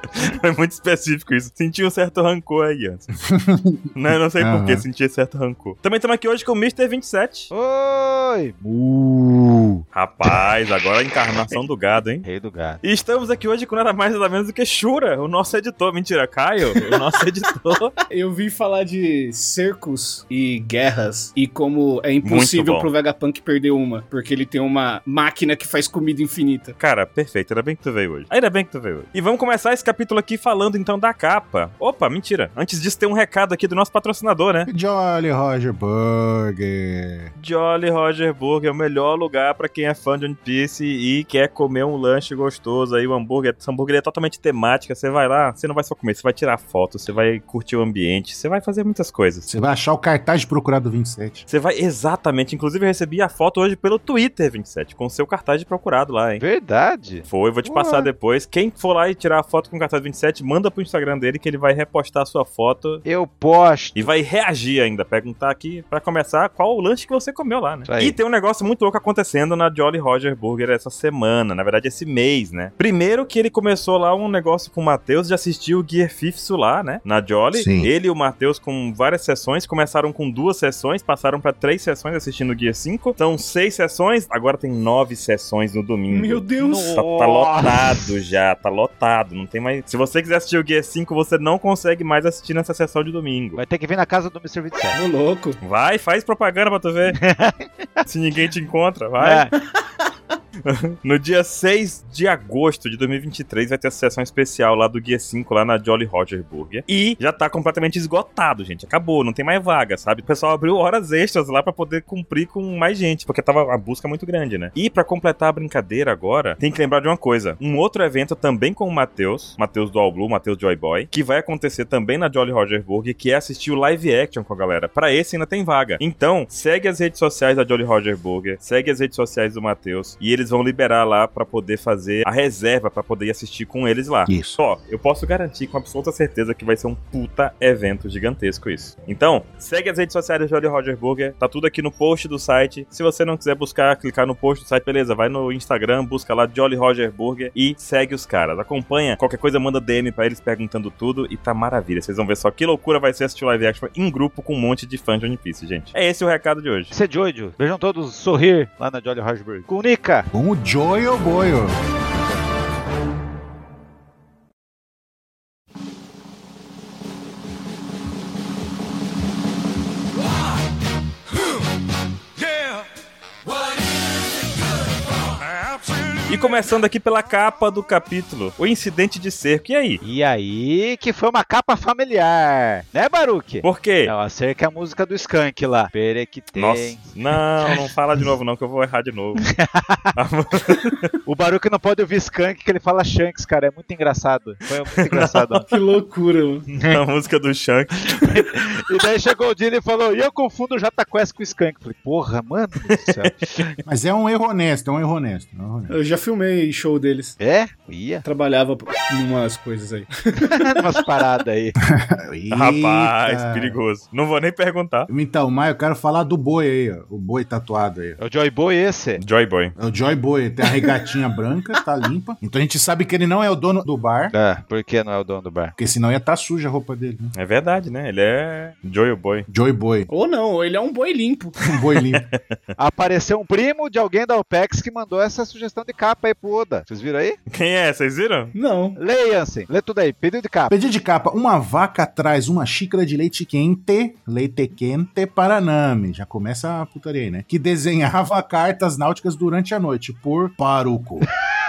É muito específico isso. Senti um certo rancor aí, Ansem. não, não sei por que Aham. senti certo rancor. Também estamos aqui hoje com o Mr. 27. Oi! Uh, Rapaz, agora a encarnação do gado, hein? Rei do gado. E estamos aqui hoje com nada mais nada menos do que Shura, o nosso editor. Mentira, Caio, o nosso editor. Eu vi falar de cercos e guerras e como é impossível bom. pro Vegapunk perder uma, porque ele tem uma máquina que faz comida infinita. Cara, perfeito. Ainda bem que tu veio hoje. Ainda bem que tu veio hoje. E vamos começar esse capítulo aqui falando então da capa. Opa, mentira. Antes disso, tem um recado aqui do nosso patrocinador, né? Jolly Roger Burger. Jolly Roger Burger é o melhor lugar pra quem é fã de One Piece e quer comer um lanche gostoso aí, um hambúrguer. Essa hambúrgueria é totalmente temática. Você vai lá, você não vai só comer, você vai tirar foto, você vai curtir o ambiente, você vai fazer muitas coisas. Você vai achar o cartaz de procurado do 27. Você vai exatamente, inclusive eu recebi a foto hoje pelo Twitter 27, com o seu cartaz de procurado lá, hein? Verdade. Foi, vou te passar Ué. depois. Quem for lá e tirar a foto com o cartaz 27, manda pro Instagram dele que ele vai repostar a sua foto Eu posto. e vai reagir ainda. Perguntar aqui, pra começar, qual o lanche que você comeu lá, né? Isso aí. E tem um negócio muito louco acontecendo na Jolly Roger Burger essa semana, na verdade esse mês, né? Primeiro que ele começou lá um negócio com o Matheus de assistir o Gear Fifths lá, né? Na Jolly. Sim. Ele e o Matheus com várias sessões, começaram com duas sessões, passaram pra três sessões assistindo o Gear 5. São seis sessões, agora tem nove sessões no domingo. Meu Deus! Tá, tá lotado já, tá lotado. Não tem mais. Se você quiser assistir o Gear 5, você não consegue mais assistir nessa sessão de domingo. Vai ter que vir na casa do Mr. 27. Ô louco. Vai, faz propaganda pra tu ver. Se ninguém te encontra, vai. É, No dia 6 de agosto de 2023 vai ter a sessão especial lá do Guia 5 lá na Jolly Roger Burger. E já tá completamente esgotado, gente. Acabou, não tem mais vaga, sabe? O pessoal abriu horas extras lá pra poder cumprir com mais gente, porque tava a busca muito grande, né? E pra completar a brincadeira agora, tem que lembrar de uma coisa. Um outro evento também com o Matheus, Matheus do All Blue, Matheus Joy Boy, que vai acontecer também na Jolly Roger Burger, que é assistir o live action com a galera. Pra esse ainda tem vaga. Então, segue as redes sociais da Jolly Roger Burger, segue as redes sociais do Matheus e eles vão liberar lá pra poder fazer a reserva pra poder ir assistir com eles lá. Isso. Só, eu posso garantir com absoluta certeza que vai ser um puta evento gigantesco isso. Então, segue as redes sociais da Jolly Roger Burger, tá tudo aqui no post do site. Se você não quiser buscar, clicar no post do site, beleza, vai no Instagram, busca lá Jolly Roger Burger e segue os caras. Acompanha, qualquer coisa manda DM pra eles perguntando tudo e tá maravilha. Vocês vão ver só que loucura vai ser assistir o live action em grupo com um monte de fãs de One Piece, gente. É esse o recado de hoje. você é Jojo. Vejam todos sorrir lá na Jolly Rosberg. Com o Nika. Com o Joy ou Boyo. E começando aqui pela capa do capítulo, o incidente de cerco. E aí? E aí, que foi uma capa familiar. Né, Baruque? Por quê? Não, acerca é a música do Skank lá. Perequitê. Nossa, não, não fala de novo não, que eu vou errar de novo. O Baruque não pode ouvir Skank, que ele fala Shanks, cara. É muito engraçado. Foi muito engraçado. ó. Que loucura, mano. A música do Shank. E daí chegou o dia e ele falou, e eu confundo o Jota Quest com o Skank. Falei, porra, mano do céu. Mas é um erro honesto, é um erro honesto. é um erro honesto. Eu já filmei show deles. é? Ia. Trabalhava em umas coisas aí. Umas paradas aí. Rapaz, Eita. perigoso. Não vou nem perguntar. Então, mas eu quero falar do boi aí, ó. O boi tatuado aí. É o Joy Boy esse? Joy Boy. É o Joy Boy, tem a regatinha branca, tá limpa. Então a gente sabe que ele não é o dono do bar, Ah, por que não é o dono do bar? porque senão ia estar suja a roupa dele. Né? É verdade, né? Ele é Joy Boy. Joy Boy, Ou não, ou ele é um boi limpo. um boi limpo. Apareceu um primo de alguém da OPEX que mandou essa sugestão de capa aí pro Oda. Vocês viram aí? Quem é? Vocês viram? Não. Leiam-se. Lê tudo aí. Pedido de capa. Pedido de capa, uma vaca traz uma xícara de leite quente, leite quente para Nami. Já começa a putaria aí, né? Que desenhava cartas náuticas durante a noite por Paruco.